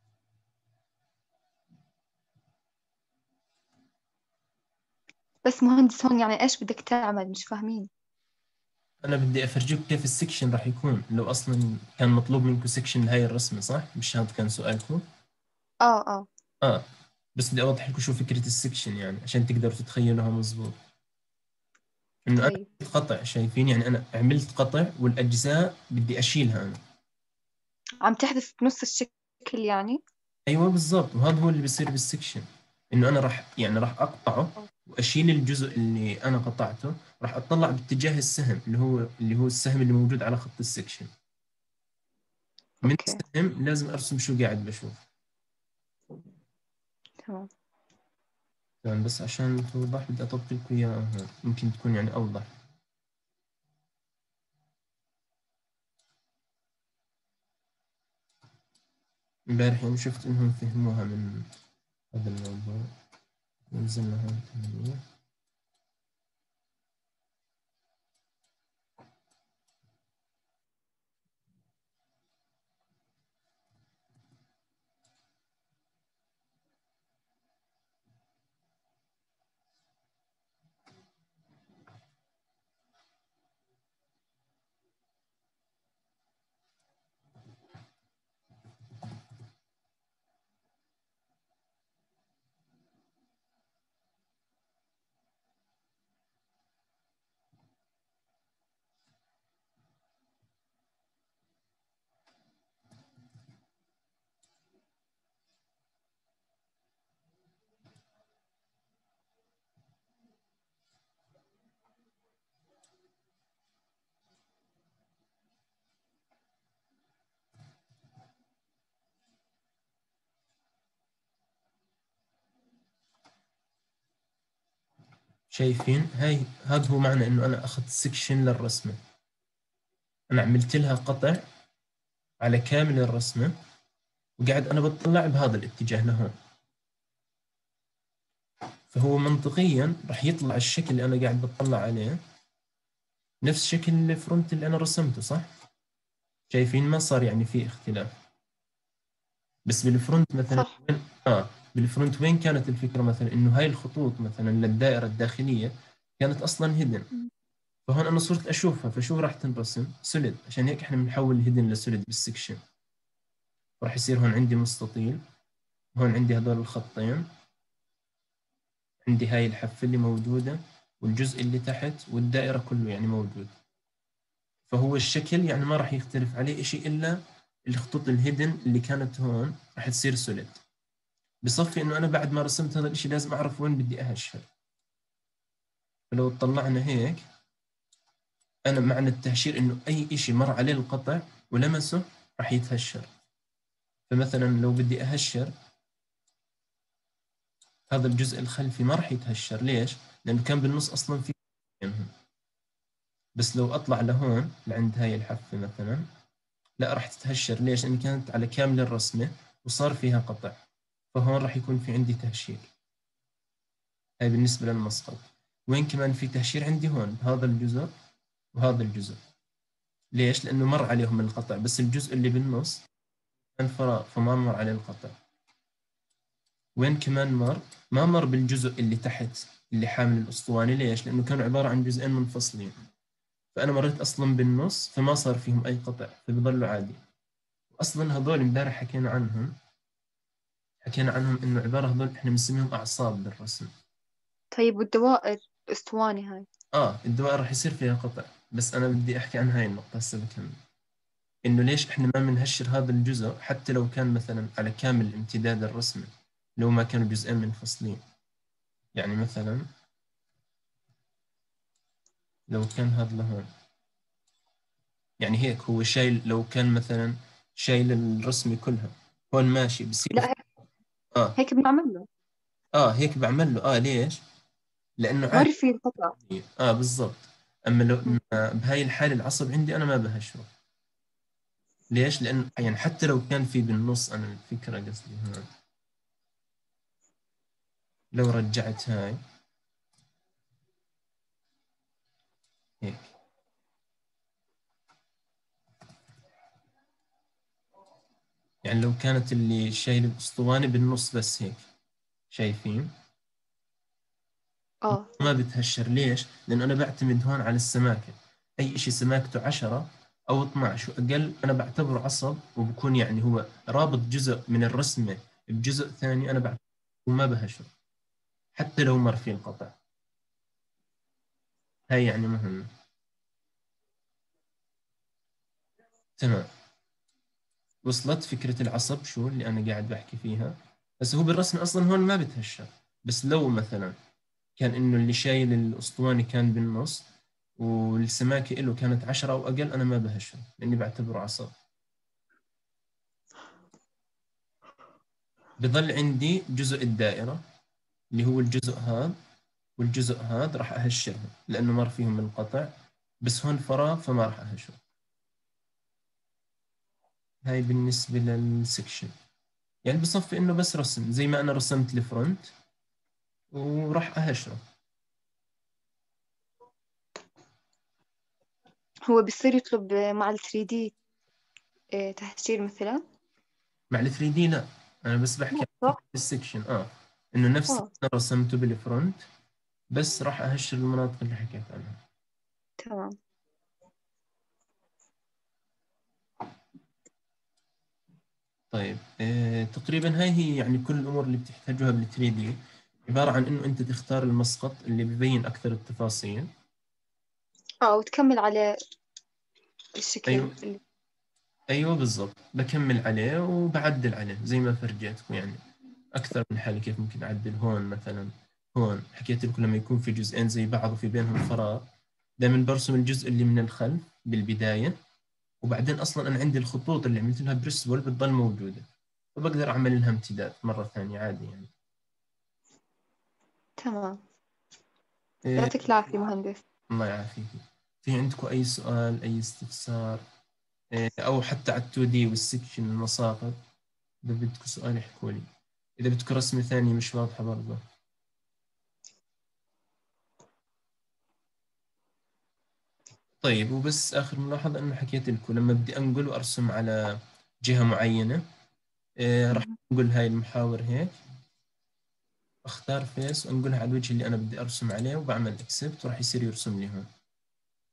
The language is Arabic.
بس مهندس هون يعني إيش بدك تعمل؟ مش فاهمين. أنا بدي أفرجيك كيف السكشن راح يكون. لو أصلا كان مطلوب منكم سكشن لهي الرسمة صح؟ مش هذا كان سؤالكم؟ آه آه. آه. بس بدي أوضح لكم شو فكرة السكشن يعني عشان تقدروا تتخيلوها مزبوط. إنه أنا طيب. قطع شايفين؟ يعني أنا عملت قطع والأجزاء بدي أشيلها أنا. عم تحذف بنص الشكل يعني؟ أيوه بالضبط وهذا هو اللي بيصير بالسكشن. إنه أنا راح يعني راح أقطعه وأشيل الجزء اللي أنا قطعته راح أطلع باتجاه السهم اللي هو اللي هو السهم اللي موجود على خط السكشن. من السهم لازم أرسم شو قاعد بشوف. تمام. تمام بس عشان توضح بدي أطبق لكم اياها هون. ممكن تكون يعني أوضح. امبارح يعني شفت إنهم فهموها من هذا الموضوع. نزلنا هون شايفين؟ هاي هذا هو معنى إنه أنا أخذت سكشن للرسمة. أنا عملت لها قطع على كامل الرسمة وقاعد أنا بطلع بهذا الاتجاه لهون. فهو منطقيا راح يطلع الشكل اللي أنا قاعد بطلع عليه نفس شكل الفرونت اللي أنا رسمته صح؟ شايفين ما صار يعني في اختلاف. بس بالفرونت مثلا صح. آه. بالفرونت وين كانت الفكرة مثلا؟ إنه هاي الخطوط مثلا للدائرة الداخلية كانت أصلا هيدن. فهون أنا صرت أشوفها. فشو راح تنرسم؟ سوليد عشان هيك إحنا بنحول الهيدن لسوليد بالسكشن راح يصير هون عندي مستطيل. هون عندي هذول الخطين. عندي هاي الحفة اللي موجودة والجزء اللي تحت والدائرة كله يعني موجود. فهو الشكل يعني ما راح يختلف عليه شيء إلا الخطوط الهيدن اللي كانت هون راح تصير سوليد بصفي إنه أنا بعد ما رسمت هذا الشيء لازم أعرف وين بدي اهشر فلو طلعنا هيك أنا معنى التهشير إنه أي شيء مر عليه القطع ولمسه راح يتهشر. فمثلا لو بدي أهشر هذا الجزء الخلفي ما راح يتهشر. ليش؟ لأنه كان بالنص أصلا في بينهم. بس لو أطلع لهون لعند هاي الحافه مثلا لا راح تتهشر. ليش؟ لأن كانت على كامل الرسمة وصار فيها قطع. فهون راح يكون في عندي تهشير. هاي بالنسبة للمسقط وين كمان في تهشير عندي هون؟ بهذا الجزء وهذا الجزء. ليش؟ لأنه مر عليهم القطع بس الجزء اللي بالنص كان فراغ فما مر عليه القطع. وين كمان مر؟ ما مر بالجزء اللي تحت اللي حامل الأسطواني ليش؟ لأنه كانوا عبارة عن جزئين منفصلين. فأنا مريت أصلا بالنص فما صار فيهم أي قطع فبيضلوا عادي. أصلا هذول امبارح حكينا عنهم. حكينا عنهم إنه عبارة هذول إحنا بنسميهم أعصاب بالرسم. طيب والدوائر الأسطواني هاي؟ آه الدوائر راح يصير فيها قطع بس أنا بدي أحكي عن هاي النقطة هسه بكمل. إنه ليش إحنا ما بنهشر هذا الجزء حتى لو كان مثلا على كامل امتداد الرسمة لو ما كانوا جزئين منفصلين؟ يعني مثلا لو كان هذا لهون. يعني هيك هو شايل لو كان مثلا شايل الرسمة كلها هون ماشي بصير لا آه. هيك بنعمل له. آه هيك بعمل له. آه ليش؟ لأنه ما عادي في القطع. آه بالضبط. أما لو ما- بهاي الحالة العصب عندي أنا ما بهشره. ليش؟ لأن يعني حتى لو كان في بالنص أنا الفكرة قصدي هون. لو رجعت هاي. هيك. يعني لو كانت اللي شايل الاسطوانة بالنص بس هيك شايفين؟ آه. ما بتهشر. ليش؟ لأنه أنا بعتمد هون على السماكة. أي إشي سماكته 10 أو 12 وأقل أنا بعتبره عصب وبكون يعني هو رابط جزء من الرسمة بجزء ثاني أنا بعتبره وما بهشر. حتى لو مر فيه القطع هاي يعني مهمة. تمام. وصلت فكرة العصب شو اللي أنا قاعد بحكي فيها. بس هو بالرسم أصلا هون ما بتهشر بس لو مثلا كان إنه اللي شايل الأسطواني كان بالنص والسماكة له كانت عشرة أو أقل أنا ما بهشر لأني بعتبره عصب. بظل عندي جزء الدائرة اللي هو الجزء هذا والجزء هذا راح أهشرهم لأنه مر فيهم القطع بس هون فراغ فما راح أهشر هاي بالنسبة للسكشن. يعني بصفي إنه بس رسم زي ما أنا رسمت الفرونت وراح أهشره. هو بيصير يطلب مع ال 3 دي تهشير مثلا؟ مع ال 3 دي لا. أنا بس بحكي عن صح؟ السكشن. آه. إنه نفس آه. اللي أنا رسمته بالفرونت بس راح أهشر المناطق اللي حكيت عنها. تمام. طيب آه، تقريبا هاي هي يعني كل الأمور اللي بتحتاجوها بال 3 دي. عبارة عن إنه أنت تختار المسقط اللي ببين أكثر التفاصيل. آه وتكمل على الشكل أيوة. اللي- أيوه بالضبط. بكمل عليه وبعدل عليه زي ما فرجيتكم يعني. أكثر من حالة كيف ممكن أعدل. هون مثلا هون. حكيت لكم لما يكون في جزئين زي بعض وفي بينهم فراغ. دائما برسم الجزء اللي من الخلف بالبداية. وبعدين أصلا أنا عندي الخطوط اللي عملت لها بريسبول بتضل موجودة فبقدر أعمل لها امتداد مرة ثانية عادي يعني. تمام. إيه، يعطيك العافية مهندس. الله يعافيك. في عندكم أي سؤال أي استفسار؟ إيه، أو حتى على التو دي والسكشن المساقط؟ إذا بدكم سؤال احكوا لي إذا بدكم رسمة ثانية مش واضحة برضه طيب وبس آخر ملاحظة إنه حكيت لكم لما بدي أنقل وأرسم على جهة معينة إيه، راح أنقل هاي المحاور هيك. أختار فيس وأنقلها على الوجه اللي أنا بدي أرسم عليه وبعمل أكسبت وراح يصير يرسم لي هون.